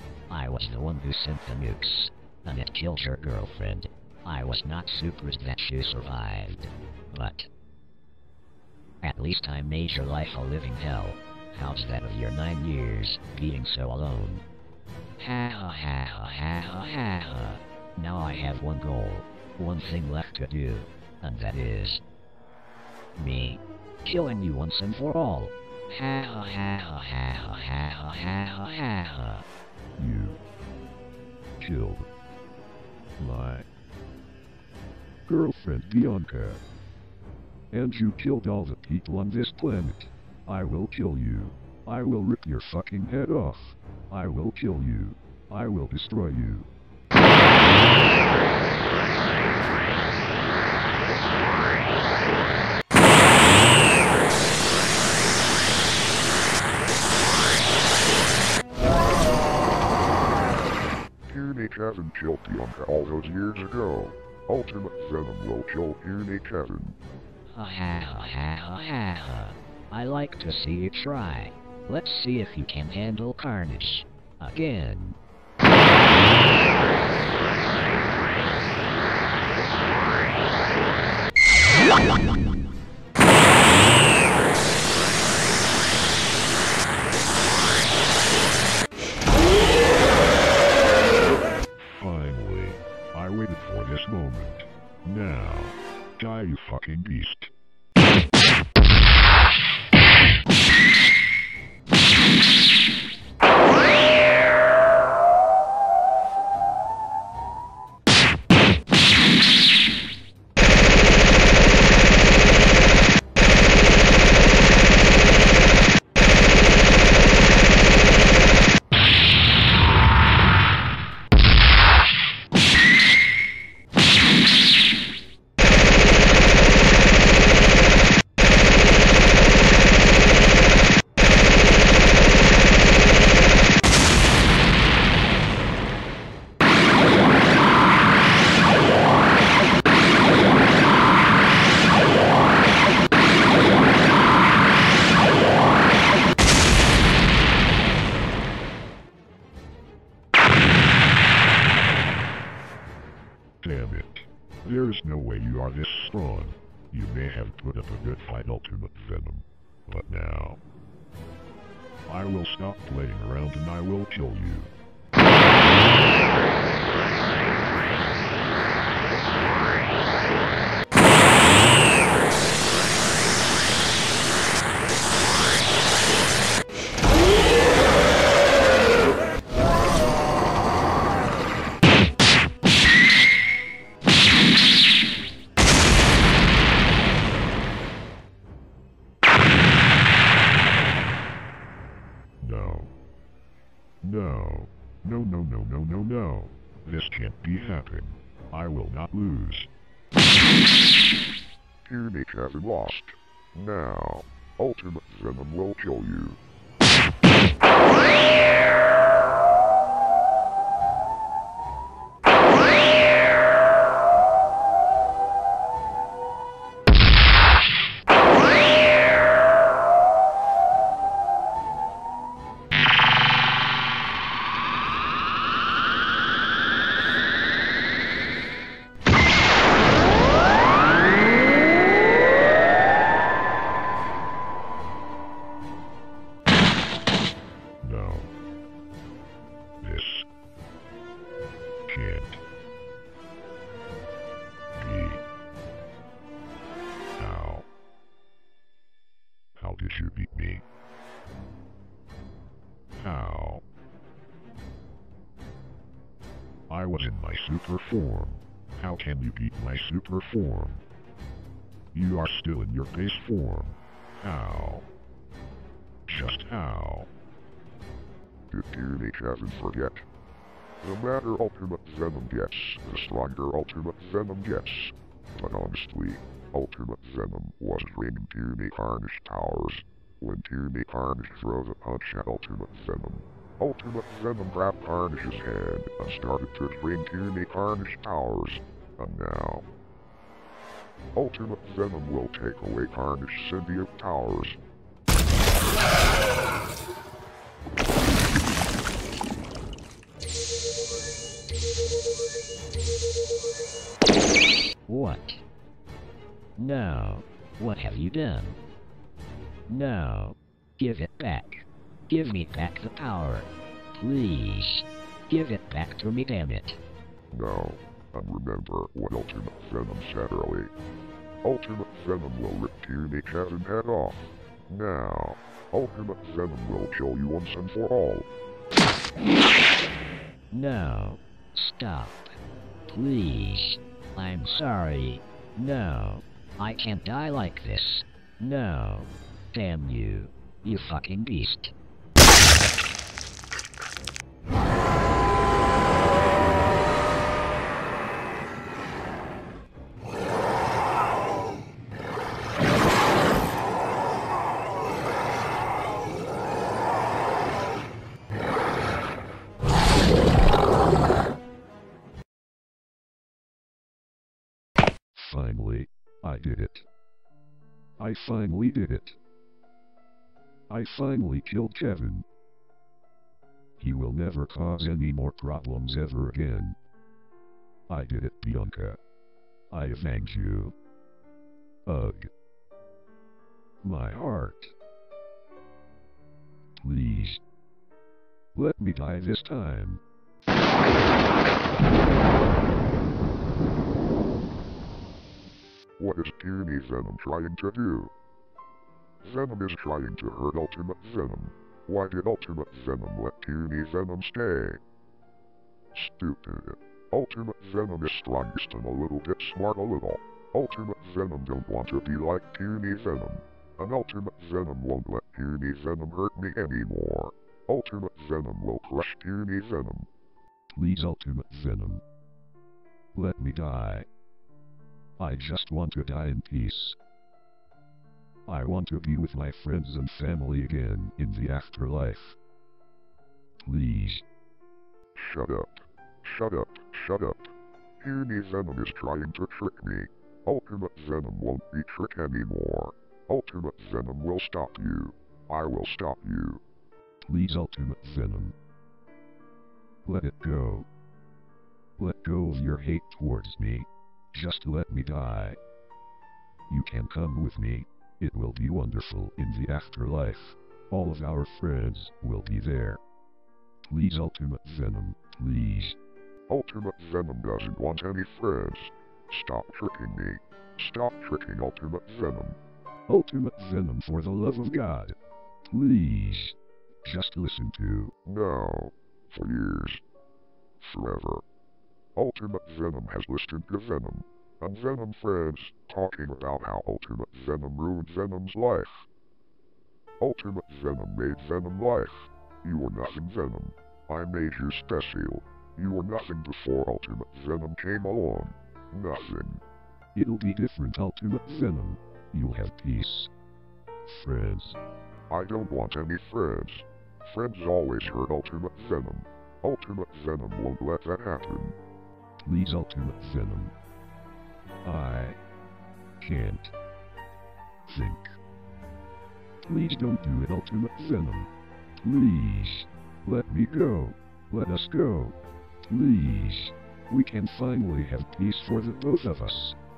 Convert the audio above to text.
I was the one who sent the nukes, and it killed your girlfriend. I was not surprised that she survived, but at least I made your life a living hell. How's that of your nine years being so alone? Ha ha ha ha ha ha. Now I have one goal, one thing left to do, and that is me killing you once and for all. Ha ha ha ha ha ha ha ha ha. You killed my girlfriend Bianca. And you killed all the people on this planet. I will kill you. I will rip your fucking head off. I will kill you. I will destroy you. Puny Kevin killed Bianca all those years ago. Ultimate Venom will kill Puny Kevin. Ha ha ha ha ha ha. I like to see you try. Let's see if you can handle carnage. Again. No, no. This can't be happening. I will not lose. Puny Kevin lost. Now, Ultimate Venom will kill you. Can't. How? How did you beat me? How? I was in my super form. How can you beat my super form? You are still in your base form. How? Just how? Did Puny Kevin forget? The madder Ultimate Venom gets, the stronger Ultimate Venom gets. But honestly, Ultimate Venom wasn't ringing Puny Carnage towers. When Puny Carnage throws a punch at Ultimate Venom, Ultimate Venom grabbed Carnage's hand and started to ring Puny Carnage towers. And now, Ultimate Venom will take away Carnage symbiote towers What? No. What have you done? No. Give it back. Give me back the power. Please. Give it back to me, damn it. Now, and remember what Ultimate Venom said early. Ultimate Venom will rip Puny Kevin head off. Now, Ultimate Venom will kill you once and for all. No. Stop. Please. I'm sorry. No. I can't die like this. No. Damn you. You fucking beast. I finally did it. I finally killed Kevin. He will never cause any more problems ever again. I did it, Bianca. I avenge you. Ugh. My heart. Please. Let me die this time. What is Puny Venom trying to do? Venom is trying to hurt Ultimate Venom. Why did Ultimate Venom let Puny Venom stay? Stupid. Ultimate Venom is strongest and a little bit smart a little. Ultimate Venom don't want to be like Puny Venom. And Ultimate Venom won't let Puny Venom hurt me anymore. Ultimate Venom will crush Puny Venom. Please, Ultimate Venom. Let me die. I just want to die in peace. I want to be with my friends and family again in the afterlife. Please. Shut up. Shut up. Shut up. Puny Venom is trying to trick me. Ultimate Venom won't be tricked anymore. Ultimate Venom will stop you. I will stop you. Please, Ultimate Venom. Let it go. Let go of your hate towards me. Just let me die. You can come with me. It will be wonderful in the afterlife. All of our friends will be there. Please, Ultimate Venom, please. Ultimate Venom doesn't want any friends. Stop tricking me. Stop tricking Ultimate Venom. Ultimate Venom, for the love of God. Please. Just listen to. No. For years. Forever. Ultimate Venom has listened to Venom. And Venom friends talking about how Ultimate Venom ruined Venom's life. Ultimate Venom made Venom life. You were nothing Venom. I made you special. You were nothing before Ultimate Venom came along. Nothing. It'll be different, Ultimate Venom. You'll have peace. Friends. I don't want any friends. Friends always hurt Ultimate Venom. Ultimate Venom won't let that happen. Please, Ultimate Venom. I can't think. Please don't do it, Ultimate Venom. Please. Let me go. Let us go. Please. We can finally have peace for the both of us.